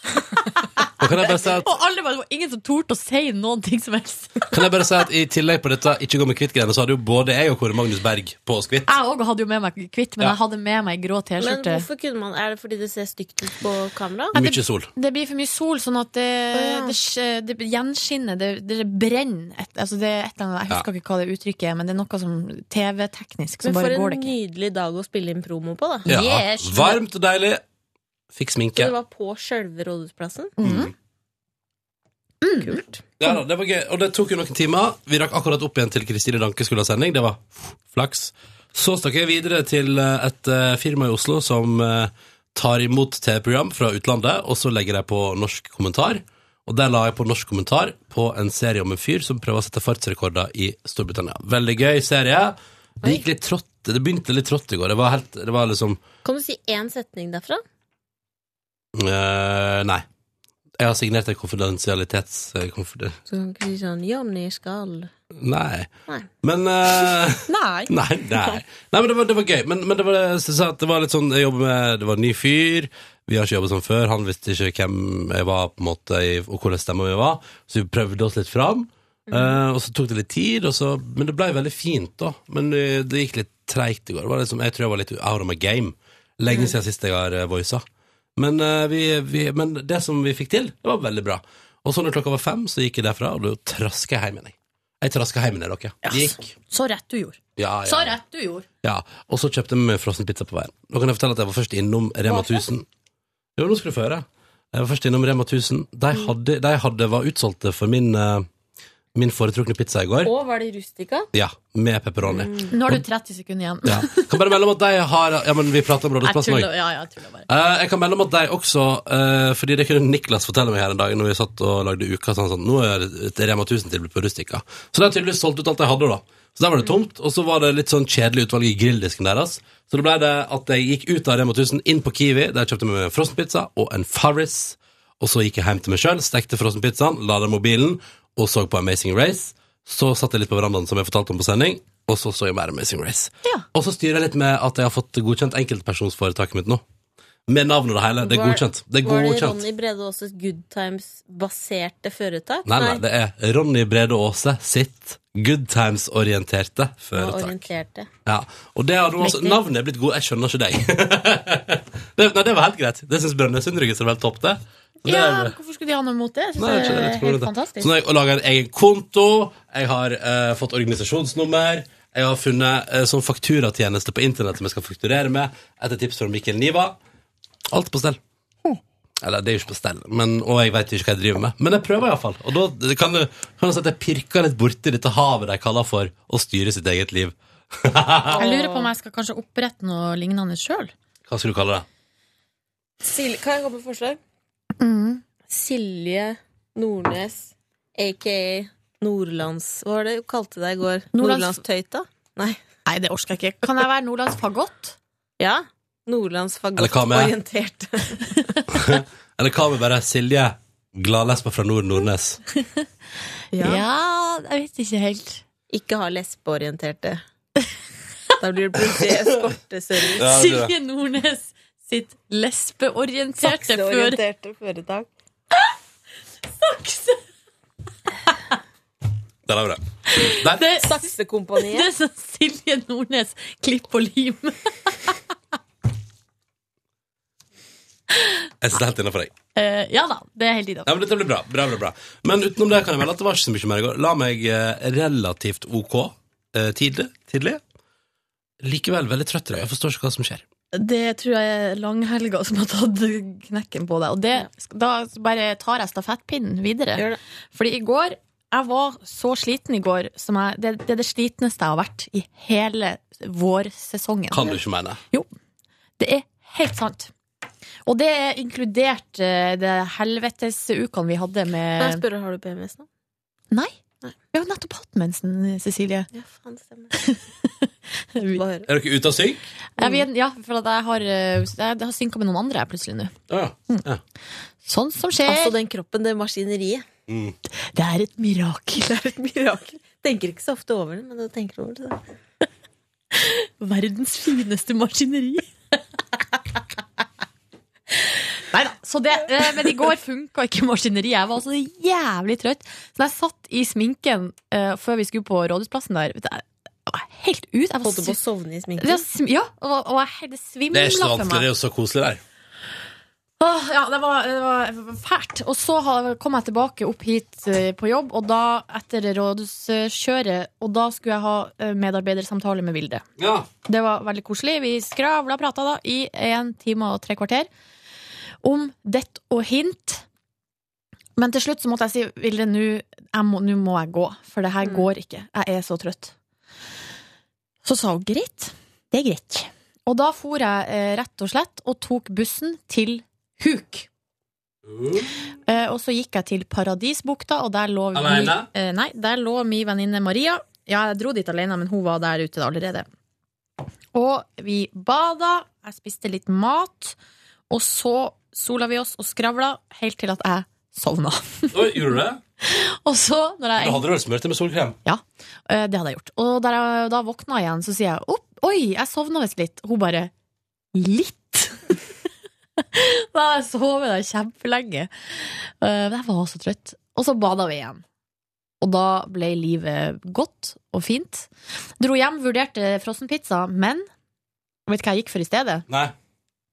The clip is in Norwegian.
Og kan jeg bare si at Og alle bare, det var ingen som torde å si noen ting som helst. Kan jeg bare si at I tillegg på dette ikke gå med hvitt-greiene, så hadde jo både jeg og Kåre Magnus Berg på oss hvitt. Jeg òg hadde jo med meg hvitt, men Ja. jeg hadde med meg grå Men T-skjorte. hvorfor kunne man Er det fordi det ser stygt ut på kamera? Nei, Mykje sol. Det blir for mye sol, sånn at det, Å, ja. det, sk- det gjenskinner, det, det brenner. Et, altså det er et eller annet, jeg husker ikke hva det uttrykket er, men det er noe som TV-teknisk som Men for bare en går det ikke. nydelig dag å spille inn promo på, da. Ja, Yes. Varmt og deilig. Fikk Så sminke. det var på sjølve Rådhusplassen? Mhm. Kult. Ja, da, det var gøy. Og det tok jo noen timer. Vi rakk akkurat opp igjen til Kristine Danke skulle ha sending. Det var flaks. Så stakk jeg videre til eh, et eh, firma i Oslo som eh, tar imot TV-program fra utlandet, og så legger jeg på norsk kommentar. Og der la jeg på norsk kommentar på en serie om en fyr som prøver å sette fartsrekorder i Storbritannia. Veldig gøy serie. Det gikk litt trått. Det begynte litt trått i går. Det var, helt, det var liksom Kan du si én setning derfra? eh, Nei. Jeg har signert en konfidensialitets... eh, konfiden- Så kan du ikke si sånn Jonny skal Nei. Nei. Men eh, Nei. Nei, nei. nei men det var, det var gøy. Men, men det, var, jeg synes at det var litt sånn Jeg jobber med Det var en ny fyr. Vi har ikke jobba sånn før. Han visste ikke hvem jeg var, på en måte i- og hvordan stemma vi var. Så vi prøvde oss litt fram. Eh, og så tok det litt tid, og så, men det ble veldig fint, da. Men eh, det gikk litt treigt i går. Det var liksom, jeg tror jeg var litt out of my game. Lenge siden sist jeg har eh, voisa. Men, eh, vi, vi, men det som vi fikk til, det var veldig bra. Og så når klokka var fem, så gikk jeg derfra, og da traska jeg hjem igjen. jeg. Jeg traska hjem igjen, dere. Det gikk. Så rett du gjorde. Ja, ja. Så rett du gjorde. Ja, og så kjøpte vi frossen pizza på veien. Nå kan jeg fortelle at jeg var først innom Rema 1000. Jo, nå skal du få høre. Jeg var først innom Rema 1000. De, Mm. hadde, de hadde, var utsolgte for min, eh, min foretrukne pizza i går. Og var det rustika? Mm. Ja, med pepperoni. Nå har du 30 sekunder igjen. Ja. Kan bare melde om at de har Ja, men vi prater om Mm. Jeg Rådhusplassen tuller, òg. ja, ja, jeg tuller bare. Eh, jeg kan melde om at de også, eh, fordi det kunne Niklas fortelle meg her en dag når vi satt og lagde uka, så han sånn, nå er det et Rema 1000-tilbud på Rustica. Så de har tydeligvis solgt ut alt de hadde da. Så der var det tomt, og så var det litt sånn kjedelig utvalg i grilldisken deres. Så det ble det at jeg gikk ut av Rema 1000, inn på Kiwi, der jeg kjøpte meg en frossenpizza og en Farris, og så gikk jeg hjem til meg selv, stekte frossenpizzaen, ladet mobilen, og så på Amazing Race. Så satt jeg litt på verandaen som jeg fortalte om på sending, og så så jeg mer Amazing Race. Og så styrer jeg litt med at jeg har fått godkjent enkeltpersonsforetaket mitt nå. Med navn og det hele. Det er Var- godkjent. Det er Var det godkjent. Ronny Brede Aase Good Times-baserte foretak? Nei, nei, det er Ronny Brede Aase sitt Good Times-orienterte Ja, foretak. orienterte. Ja, og det hadde også, Riktig. Navnet er blitt god, jeg skjønner ikke deg. det, nei, det var helt greit. Det syns Brønnøysundryggen er helt topp, det. Så det Ja, er- men hvorfor skulle de ha noe imot det? Jeg synes Nei, jeg det skjønner er ikke hvordan Eh, helt det- fantastisk. Så nå har jeg laga en egen konto, jeg har eh, fått organisasjonsnummer, jeg har funnet eh, sånn fakturatjeneste på internett som jeg skal fakturere med, etter tips fra Mikkel Niva. Alt på stell. Eller, det er jo ikke på stell, men, og jeg veit ikke hva jeg driver med. Men jeg prøver iallfall. Og da det kan du kan du si at jeg pirker litt borti dette havet de kaller for å styre sitt eget liv. hva Jeg lurer på om jeg skal kanskje opprette noe lignende sjøl. skal du kalle det? Sil kan jeg komme med forslag? Mhm. Silje Nordnes, aka Nordlands... Hva var det du kalte deg i går? Nordlands- Nordlandstøyta? Nei. Nei, det orker jeg ikke. Kan jeg være Nordlands fagott? Ja. Nordlands Eller hva med- fagott-orientert. Eller hva med bare Silje, gladlesba fra Nord Nordnes? Ja. jeg vet ikke helt. ikke har lesbeorienterte. Da blir det plutselig Ja, eskorteservice. det er det. Silje Nordnes sitt lesbeorienterte før Sakseorienterte foretak. Sakse! Der har vi det. Der. Det, Saksekompaniet. det er sånn Silje Nordnes klipp og lim. Jeg synes det er helt innafor deg. Eh, ja da, det er helt Nei, innafor. men dette blir bra. bra, bra, bra. Men utenom det kan jeg melde at det var ikke så mye mer i går. La meg eh, relativt OK eh, tidlig. tidlig. Likevel veldig trøtt i dag. Jeg forstår ikke hva som skjer. Det tror jeg er langhelga som har tatt knekken på deg. Og det, da bare tar jeg stafettpinnen videre. Fordi i går Jeg var så sliten i går som jeg Det, det er det slitneste jeg har vært i hele vårsesongen. Kan du ikke mene? Jo. Det er helt sant. Og det er inkludert eh, det helvetesukan vi hadde Kan jeg med spørre, har du PMS nå? Nei. Vi har jo nettopp hatt mensen, Cecilie. Ja, faen, det stemmer. Er dere ute av synk? Ja, vi, ja, for at jeg har, eh, jeg har synka med noen andre jeg plutselig nå. Ja. Mm. ja. Sånn som skjer. Altså den kroppen, det maskineriet. Mm. Det er et mirakel. Det er et mirakel. Tenker ikke så ofte over det, men du tenker over det. da. Verdens fineste maskineri. Nei da. Så det, eh, men i går funka ikke maskineriet. Jeg var så jævlig trøtt. Så da jeg satt i sminken eh, før vi skulle på Rådhusplassen der vet du, Jeg var helt ut. Jeg var Holdt du på å su- sovne i Det var sminken? sm- Ja, og, og jeg, det Det svimla er ikke så for vanskelig. meg. Det er jo så koselig der. Åh, ja, det var, det var det var fælt. Og så ha- kom jeg tilbake opp hit eh, på jobb, og da, etter rådhuskjøret, og da skulle jeg ha eh, medarbeidersamtale med Vilde. Det var veldig koselig. Vi skravla og prata da i en time og tre kvarter om dett og hint. Men til slutt så måtte jeg si Vilde, nå jeg må, nå må jeg gå, for det her går ikke. Jeg er så trøtt. Så sa hun greit. Det er greit. Og da for jeg eh, rett og slett og tok bussen til Huk. Eh, og så gikk jeg til Paradisbukta, og der lå min, Alene? eh, nei, der lå min venninne Maria. Ja, jeg dro dit alene, men hun var der ute allerede. Og vi bada, jeg spiste litt mat, og så sola vi oss og skravla helt til at jeg sovna. Oi, gjorde du det? Og så, når Da jeg hadde du vel smurt det med solkrem? Ja, eh, det hadde jeg gjort. Og da jeg da våkna igjen, så sier jeg opp, oi, jeg sovna visst litt. Hun bare litt? da hadde jeg sovet der kjempelenge. Eh, Men jeg var så trøtt. Og så bada vi igjen. Og da ble livet godt og fint. Dro hjem, vurderte frossenpizza, men vet du hva jeg gikk for i stedet? Nei.